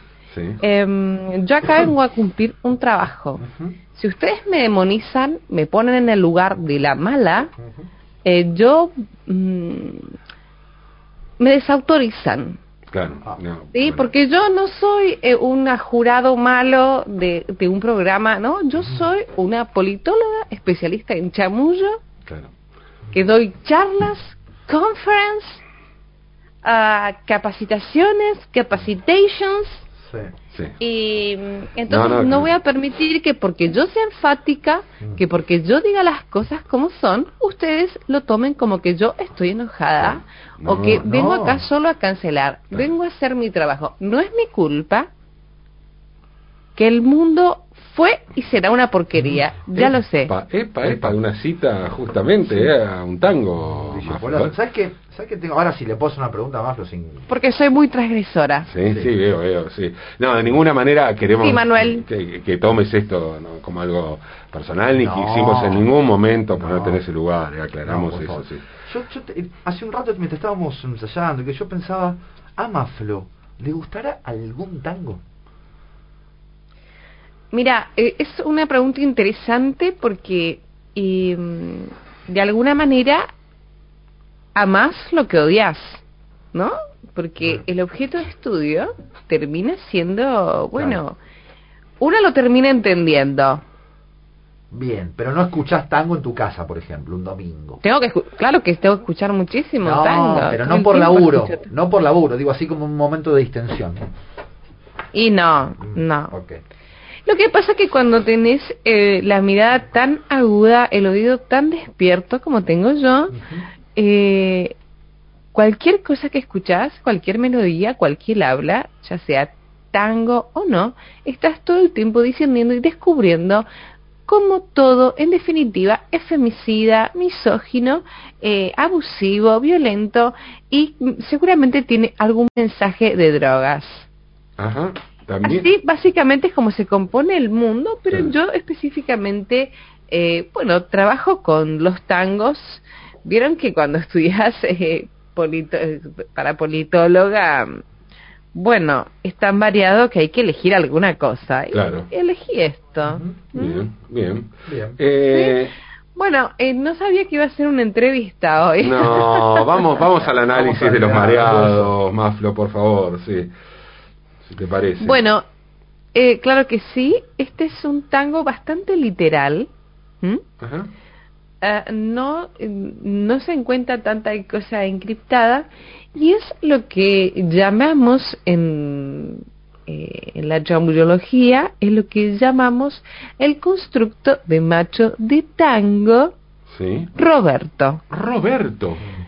Sí. Em, yo acá vengo a cumplir un trabajo. Si ustedes me demonizan, me ponen en el lugar de la mala, eh, yo mm, me desautorizan. Claro. Ah. no, Sí, bueno. porque yo no soy eh, una jurado malo de, de un programa, ¿no? Yo soy una politóloga especialista en chamullo Claro. que doy charlas, conference, ah, capacitaciones, capacitations Sí. Sí. y mm, entonces No, no, no, voy a permitir que porque yo sea enfática, Mm. que porque yo diga las cosas como son, ustedes lo tomen como que yo estoy enojada No, o que no. vengo acá solo a cancelar. Vengo a hacer mi trabajo. No es mi culpa que el mundo fue y será una porquería. Ya lo sé. Epa, epa, epa, de una cita justamente, eh, a un tango. Fuerte. ¿Sabes qué? ¿Sabes qué tengo? Ahora sí le puedo hacer una pregunta más, pero sin. Porque soy muy transgresora. Sí, sí, veo, veo, sí. No, de ninguna manera queremos Sí, Manuel. Que, que tomes esto ¿no? como algo personal, ni No. quisimos en ningún momento ponerte No. en ese lugar, eh, aclaramos eso, sí. Yo, yo te- hace un rato mientras estábamos ensayando, que yo pensaba, a Maflo, ¿le gustará algún tango? Mira, eh, es una pregunta interesante porque eh, de alguna manera amás lo que odias, ¿no? Porque el objeto de estudio termina siendo, bueno, uno lo termina entendiendo. Bien, pero no escuchás tango en tu casa, por ejemplo, un domingo. Tengo que, claro que tengo que escuchar muchísimo No, tango. pero no por laburo, escucho- no por laburo, digo así como un momento de distensión. Y no, Mm, no. Ok. Lo que pasa es que cuando tenés eh, la mirada tan aguda, el oído tan despierto como tengo yo, eh, cualquier cosa que escuchás, cualquier melodía, cualquier habla, ya sea tango o no, estás todo el tiempo discerniendo y descubriendo cómo todo, en definitiva, es femicida, misógino, eh, abusivo, violento y mm, seguramente tiene algún mensaje de drogas. Ajá, también. Así básicamente es como se compone el mundo, pero yo específicamente, eh, bueno, trabajo con los tangos. Vieron que cuando estudias eh, polito- eh, para politóloga, bueno, es tan variado que hay que elegir alguna cosa. Y Claro. elegí esto. ¿Mm? Bien, bien. Bien. Eh, Bueno, eh, no sabía que iba a ser una entrevista hoy. No, vamos, vamos al análisis Vamos de los mareados, Maflo, por favor, sí. Si te parece. Bueno, eh, claro que sí. Este es un tango bastante literal. ¿Mm? Ajá. Ah, no, no se encuentra tanta cosa encriptada y es lo que llamamos en, eh, en la chambullología, es lo que llamamos el constructo de macho de tango Sí. Roberto. Roberto.